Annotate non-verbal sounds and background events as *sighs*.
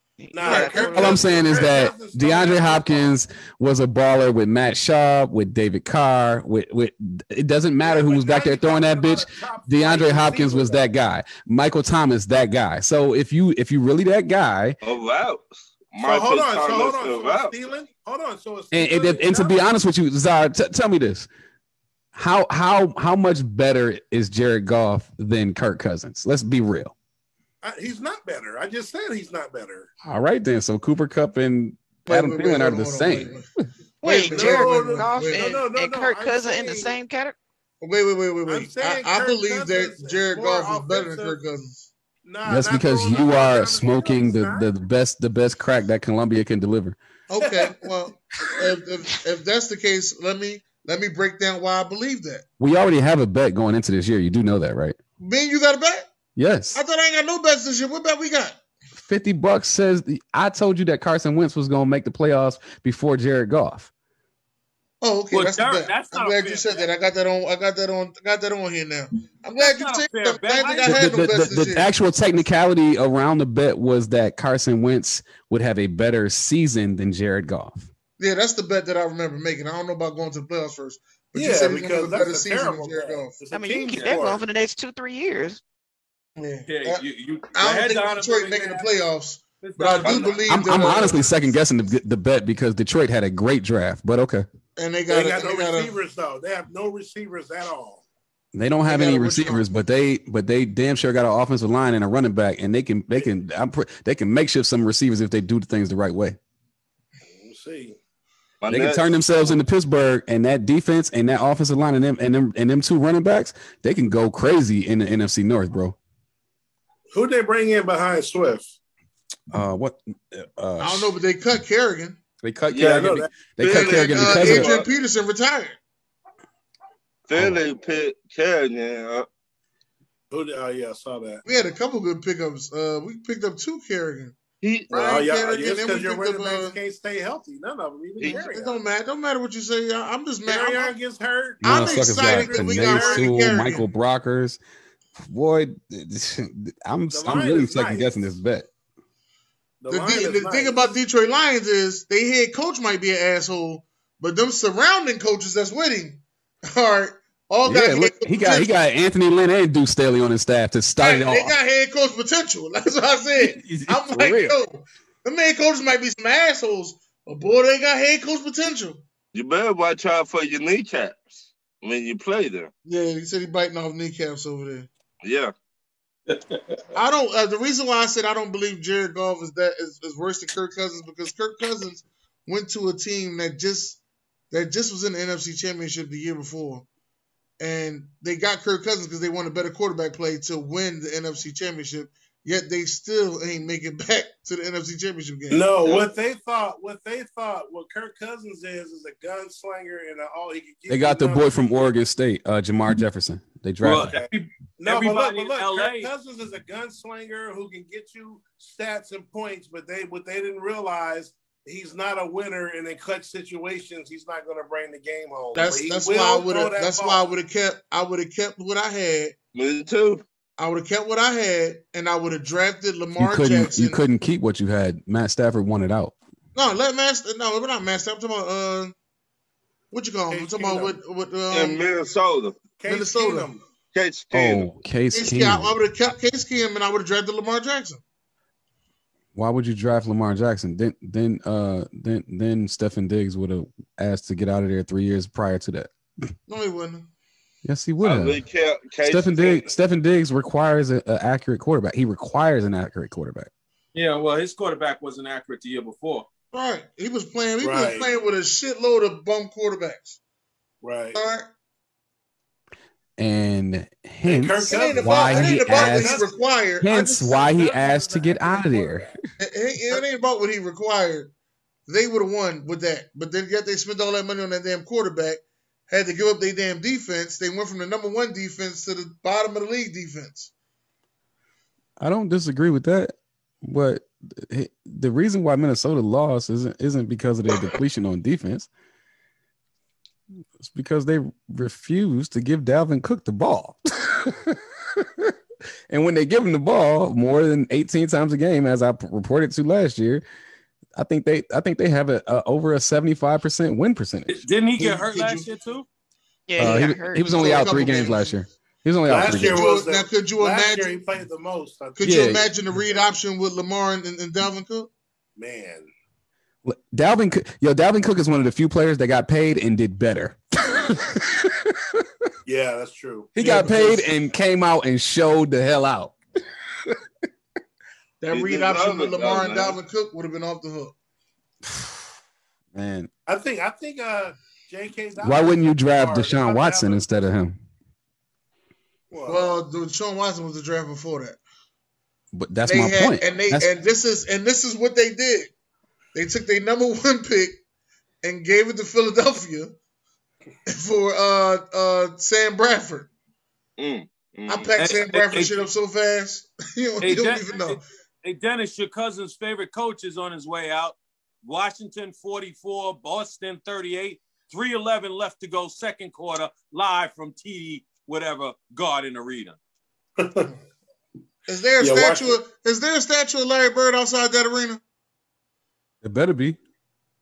Nah, All I'm saying is that DeAndre Hopkins was a baller with Matt Schaub, with David Carr, with with. It doesn't matter who was back there throwing that bitch. about a top DeAndre Hopkins was that guy. Michael Thomas, that guy. So if you if you really that guy, a route. So hold on, so hold on, a so route. it's Thielen. Hold on, so it's and, and, and to be honest with you, Zara, t- tell me this: how how how much better is Jared Goff than Kirk Cousins? Let's be real. I- he's not better. I just said he's not better. All right, then. So Cooper Kupp and Wait, Adam Thielen are the on, same. wait, *laughs* wait. Wait, Wait, Jared no, no, Goff wait, and, no, no, and Kirk Cousins in the same category? Wait, wait, wait, wait, I'm wait. I, I believe Cousins that is Jared Goff is better than offensive. Kirk Cousins. Nah, That's because you ball are smoking he's the, the best the best crack that Columbia can deliver. Okay, *laughs* well, if, if if that's the case, let me let me break down why I believe that. We already have a bet going into this year. You do know that, right? Me and you got a bet? Yes. I thought I ain't got no bets this year. What bet we got? 50 bucks says I told you that Carson Wentz was going to make the playoffs before Jared Goff. Oh, okay, Well, that's Derek, the bet. that's I'm glad fair you said bet. that. I got that on. I got that on. I got that on here now. I'm glad That's you not said that. I'm glad How you you- had the, no the- bets the- the actual technicality around the bet was that Carson Wentz would have a better season than Jared Goff. Yeah, that's the bet that I remember making. I don't know about going to the playoffs first, but you Yeah, said he's gonna have because a better a season than Jared bet. Goff. I mean, you team can keep that going for the next two, three years. Yeah. Yeah, Uh, you, you, I don't ahead think Donovan Detroit and making the playoffs, but I do believe I'm, that. I'm uh, honestly second guessing the, the bet because Detroit had a great draft, but okay. And they They got, got a, no they got a, receivers though. They have no receivers at all. They don't have They any a which one? receivers, but they but they damn sure got an offensive line and a running back, and they can they can I'm pre- they can makeshift some receivers if they do the things the right way. We'll see. My They can turn themselves into Pittsburgh, and that defense and that offensive line and them and them and them two running backs, they can go crazy in the NFC North, bro. Who'd they bring in behind Swift? Uh, what? Uh, I don't know, but they cut Kerrigan. They cut Yeah, I Kerrigan. know that. They cut Philly, Kerrigan Uh, because of Adrian Peterson retired. Philly picked Kerrigan up. Who? Oh yeah, I saw that. We had a couple good pickups. Uh, we picked up two Kerrigan. He Well, Ryan yeah, Kerrigan, just then because we your picked running up, backs uh, can't stay healthy. None of them, He- even It don't matter. Don't matter what you say. I- I'm just mad. Carry I'm- gets hurt. I'm excited got that we got Ryan Sewell, Kerrigan. Michael Brockers. Boy, *laughs* I'm The I'm really is second guessing this bet. The, The, line thing, the nice. thing about Detroit Lions is they head coach might be an asshole, but them surrounding coaches that's with him *laughs* are all got Yeah, head look, he got he got Anthony Lynn and Deuce Staley on his staff to start Right, it They off. got head coach potential. *laughs* That's what I said. *laughs* I'm For like, real. yo, the head coaches might be some assholes, but boy, they got head coach potential. You better watch out for your kneecaps when you play them. Yeah, he said he biting off kneecaps over there. Yeah. I don't. Uh, the reason why I said I don't believe Jared Goff is that is, is worse than Kirk Cousins because Kirk Cousins went to a team that just that just was in the NFC Championship the year before, and they got Kirk Cousins because they wanted a better quarterback play to win the NFC Championship. Yet they still ain't making *laughs* back to the NFC Championship game. No, what they thought, what they thought, what Kirk Cousins is, is a gunslinger and a, all he can give They got the boy from Oregon State, uh, Jermar Jefferson. They Well, drafted. every- No, but look, but look, in LA Kirk Cousins is a gunslinger who can get you stats and points, but they what they didn't realize he's not a winner, and in clutch situations, he's not going to bring the game home. That's that's why I would have. that That's ball. why I would have kept. I would have kept what I had. Me too. I would have kept what I had, and I would have drafted you Lamar couldn't Jackson. you couldn't keep what you had. Matt Stafford wanted out. No, let Master. No, we're not Master. I'm talking about uh, what you call him? I'm talking about Keenum. what what In um, Minnesota. Case Minnesota. Keenum. Catch Keenum. Oh, Case Case Keenum. I would have kept Case Keenum, and I would have drafted Lamar Jackson. Why would you draft Lamar Jackson? Then then uh then then Stephen Diggs would have asked to get out of there three years prior to that. No, he wouldn't. Yes, he would I have. really kept Case Stephen Keenum. Diggs, Stephen Diggs requires an accurate quarterback. He requires an accurate quarterback. yeah, well, his quarterback wasn't accurate the year before. Right. He was playing. He Right. was playing with a shitload of bum quarterbacks. Right. All right. And hence Kirk It ain't about, why he asked he required. I hence just- why he asked to get out of there. It, it- it ain't about what he required. They would have won with that, but then yet they spent all that money on that damn quarterback. Had to give up their damn defense. They went from the number one defense to the bottom of the league defense. I don't disagree with that, but the reason why Minnesota lost isn't isn't because of their depletion on defense. It's because they refused to give Dalvin Cook the ball. *laughs* and when they give him the ball more than 18 times a game, as I reported to last year, I think they I think they have a, a over a 75% win percentage. Didn't he get hurt last year too? Yeah, Uh, he, he, he was only out three games games. last year. He was only out three year games. Was now, could you Last imagine? year he played the most. Could think. you imagine the read option with Lamar and, and, and Dalvin Cook? Man, Dalvin, Cook- yo, Dalvin Cook is one of the few players that got paid and did better. *laughs* yeah, that's true. he Yeah, got paid and came out and showed the hell out. That He read option with Lamar and man. Dalvin Cook would have been off the hook. *sighs* Man, I think. I think. Uh, J.K. Dobbins why wouldn't you draft are- Deshaun Watson a- instead of him? Well, Well, the Watson was the draft before that. But that's they my had, point. And they That's- and this is and this is what they did. They took their number *laughs* one pick and gave it to Philadelphia for uh uh Sam Bradford. Mm, mm. I packed Hey, Sam Bradford hey, shit up so fast. *laughs* you don't, Hey, you don't Den- even know. Hey, Dennis, your cousin's favorite coach is on his way out. Washington 44, Boston 38. 311 left to go, second quarter, live from TD, whatever, Garden Arena. *laughs* Is there a Yeah, statue? Of, is there a statue of Larry Bird outside that arena? It better be.